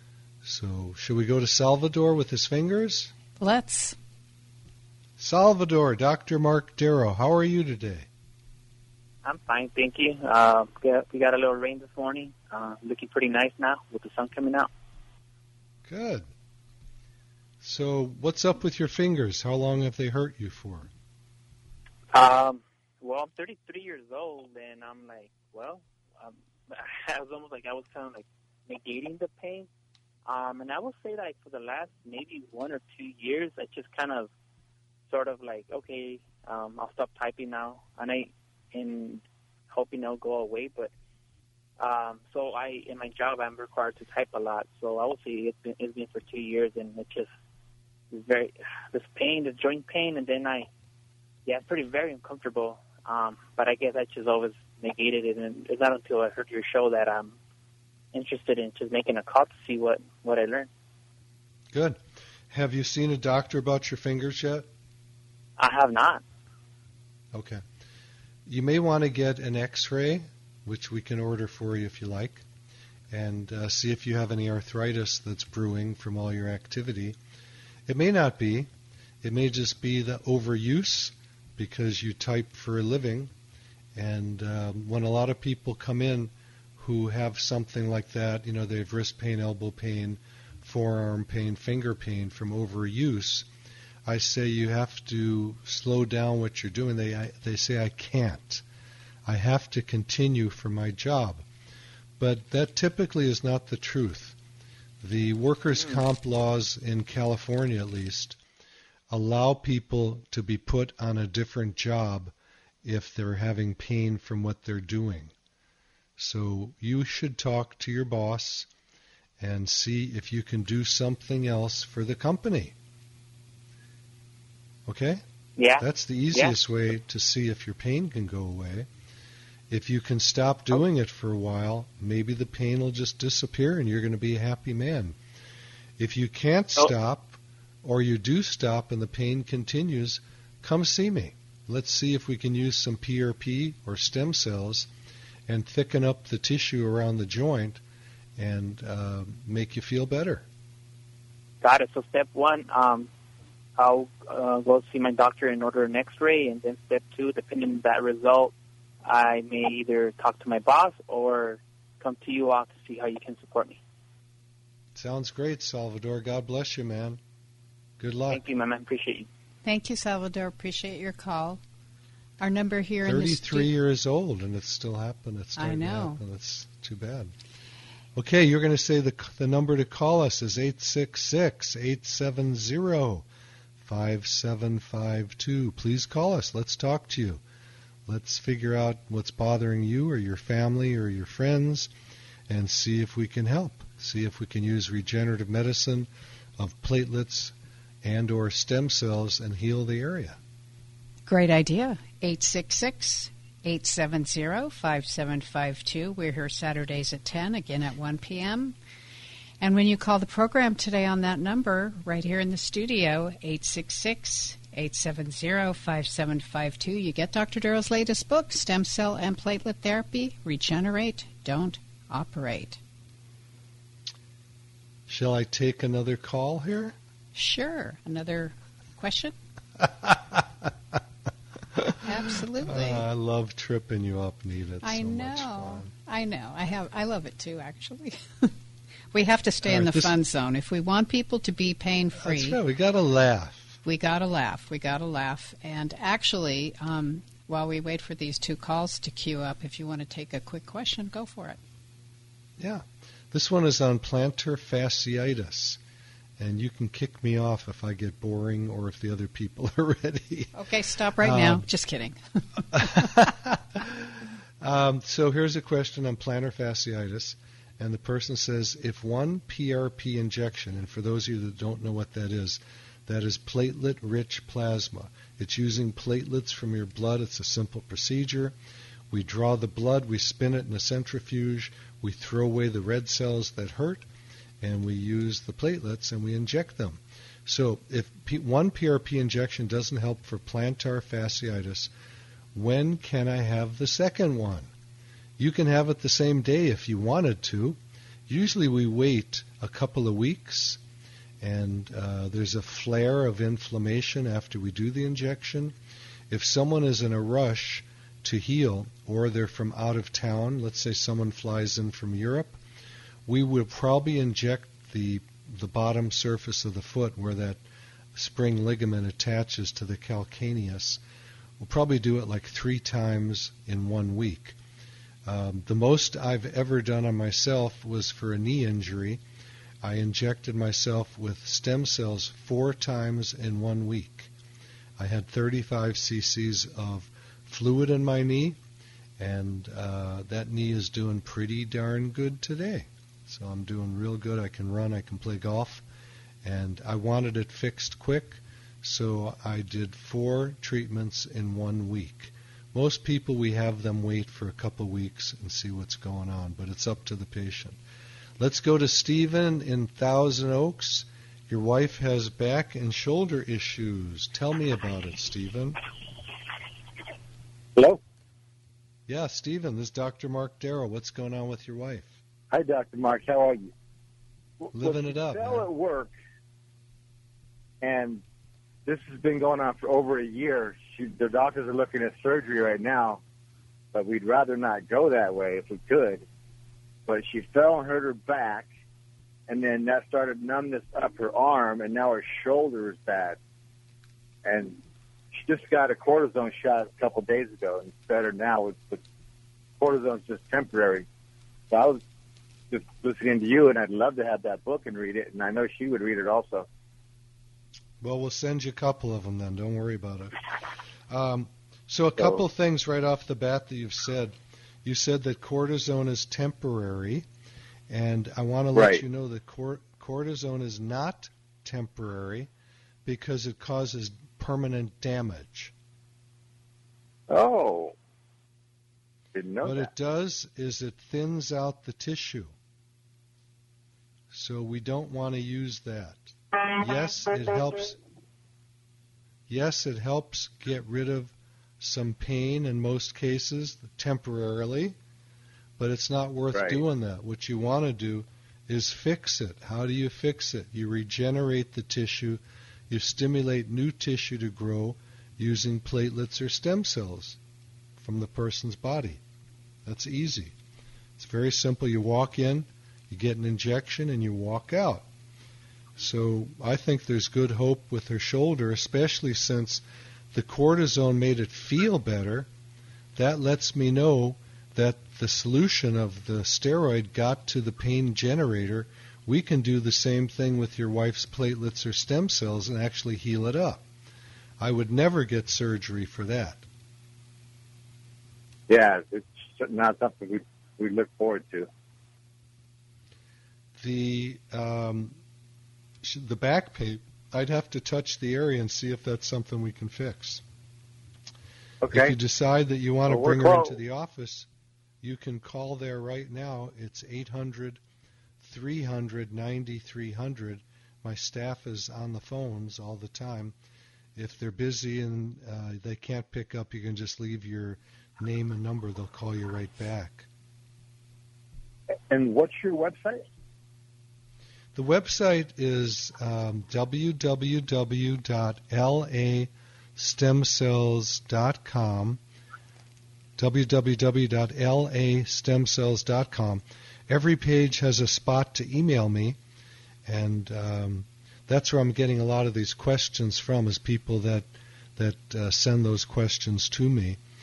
So, should we go to Salvador with his fingers? Let's. Salvador, Dr. Mark Darrow, how are you today? I'm fine, thank you. Uh, we got a little rain this morning. Uh, looking pretty nice now with the sun coming out. Good. So, what's up with your fingers? How long have they hurt you for? Um, well, I'm 33 years old, and I'm like, well, um, I was almost like I was kind of like negating the pain. Um, and I will say like for the last maybe one or two years, I just kind of sort of like, okay, um, I'll stop typing now. And I, and hoping it'll go away. But um, so I, in my job, I'm required to type a lot. So I would say it's been it's been for two years, and it just very this pain, the joint pain, and then I, yeah, it's pretty very uncomfortable. Um, but I guess I just always negated it, and it's not until I heard your show that I'm interested in just making a call to see what what I learned. Good. Have you seen a doctor about your fingers yet? I have not. Okay. You may want to get an X-ray, which we can order for you if you like, and uh, see if you have any arthritis that's brewing from all your activity. It may not be. It may just be the overuse because you type for a living. And um, when a lot of people come in who have something like that, you know, they have wrist pain, elbow pain, forearm pain, finger pain from overuse, I say you have to slow down what you're doing. They I, they say I can't. I have to continue for my job. But that typically is not the truth. The workers' comp laws in California, at least, allow people to be put on a different job if they're having pain from what they're doing. So you should talk to your boss and see if you can do something else for the company. Okay? Yeah. That's the easiest way to see if your pain can go away. If you can stop doing it for a while, maybe the pain will just disappear and you're going to be a happy man. If you can't Oh. stop or you do stop and the pain continues, come see me. Let's see if we can use some PRP or stem cells and thicken up the tissue around the joint and uh, make you feel better. Got it. So step one, um, I'll uh, go see my doctor and order an X-ray, and then step two, depending on that result, I may either talk to my boss or come to you all to see how you can support me. Sounds great, Salvador. God bless you, man. Good luck. Thank you, man. I appreciate you. Thank you, Salvador. Appreciate your call. Our number here in the 33 studio. years old and it's still happening. It's I starting to know. happen. It's too bad. Okay, you're going to say the the number to call us is 866-870-5752. Please call us. Let's talk to you. Let's figure out what's bothering you or your family or your friends and see if we can help. See if we can use regenerative medicine of platelets and or stem cells and heal the area. Great idea. 866 870 5752. We're here Saturdays at 10, again at 1 p.m. And when you call the program today on that number, right here in the studio, 866 870 5752, you get Dr. Darrow's latest book, Stem Cell and Platelet Therapy Regenerate, Don't Operate. Shall I take another call here? Sure. Another question? Absolutely. Uh, I love tripping you up, Nita. I so know. I know. I have. I love it too. Actually, we have to stay All in the this- fun zone if we want people to be pain That's free. right. We got to laugh. We gotta laugh. We gotta laugh. And actually, um, while we wait for these two calls to queue up, if you want to take a quick question, go for it. Yeah. This one is on plantar fasciitis. And you can kick me off if I get boring or if the other people are ready. Okay, stop right now. Um, Just kidding. Um, so here's a question on plantar fasciitis. And the person says if one PRP injection, and for those of you that don't know what that is, that is platelet rich plasma. It's using platelets from your blood. It's a simple procedure. We draw the blood, we spin it in a centrifuge, we throw away the red cells that hurt, and we use the platelets and we inject them. So if P- one PRP injection doesn't help for plantar fasciitis, when can I have the second one? You can have it the same day if you wanted to. Usually we wait a couple of weeks, and uh, there's a flare of inflammation after we do the injection. If someone is in a rush to heal, or they're from out of town, let's say someone flies in from Europe, we will probably inject the the bottom surface of the foot where that spring ligament attaches to the calcaneus. We'll probably do it like three times in one week. Um, the most I've ever done on myself was for a knee injury. I injected myself with stem cells four times in one week. I had 35 cc's of fluid in my knee, and uh, that knee is doing pretty darn good today. So I'm doing real good. I can run, I can play golf, and I wanted it fixed quick, so I did four treatments in one week. Most people, we have them wait for a couple weeks and see what's going on, but it's up to the patient. Let's go to Stephen in Thousand Oaks. Your wife has back and shoulder issues. Tell me about it, Stephen. Hello. Yeah, Stephen, this is Dr. Mark Darrow. What's going on with your wife? Hi, Dr. Mark. How are you? Living it up, she fell at work, and this has been going on for over a year. She, the doctors are looking at surgery right now, but we'd rather not go that way if we could. But she fell and hurt her back, and then that started numbness up her arm, and now her shoulder is bad. And she just got a cortisone shot a couple days ago, and it's better now with cortisone's just temporary. So I was just listening to you, and I'd love to have that book and read it, and I know she would read it also. Well, we'll send you a couple of them then. Don't worry about it. Um, so, a couple so, things right off the bat that you've said. You said that cortisone is temporary, and I want to let right. you know that cor- cortisone is not temporary because it causes permanent damage. Oh. Didn't know what that. it does is it thins out the tissue. So we don't want to use that. Yes, it helps. Yes, it helps get rid of some pain in most cases temporarily, but it's not worth right. doing that. What you want to do is fix it. How do you fix it? You regenerate the tissue, you stimulate new tissue to grow using platelets or stem cells from the person's body. That's easy. It's very simple. You walk in, you get an injection, and you walk out. So I think there's good hope with her shoulder, especially since the cortisone made it feel better. That lets me know that the solution of the steroid got to the pain generator. We can do the same thing with your wife's platelets or stem cells and actually heal it up. I would never get surgery for that. Yeah, it's not something we we look forward to. The um, the back pain, I'd have to touch the area and see if that's something we can fix. Okay. If you decide that you want well, to bring her into the office, you can call there right now. It's 800 300 9300. My staff is on the phones all the time. If they're busy and uh, they can't pick up, you can just leave your name and number. They'll call you right back. And what's your website? The website is um, www.lastemcells.com. www.lastemcells.com. Every page has a spot to email me, and um, that's where I'm getting a lot of these questions from. Is people that that uh, send those questions to me,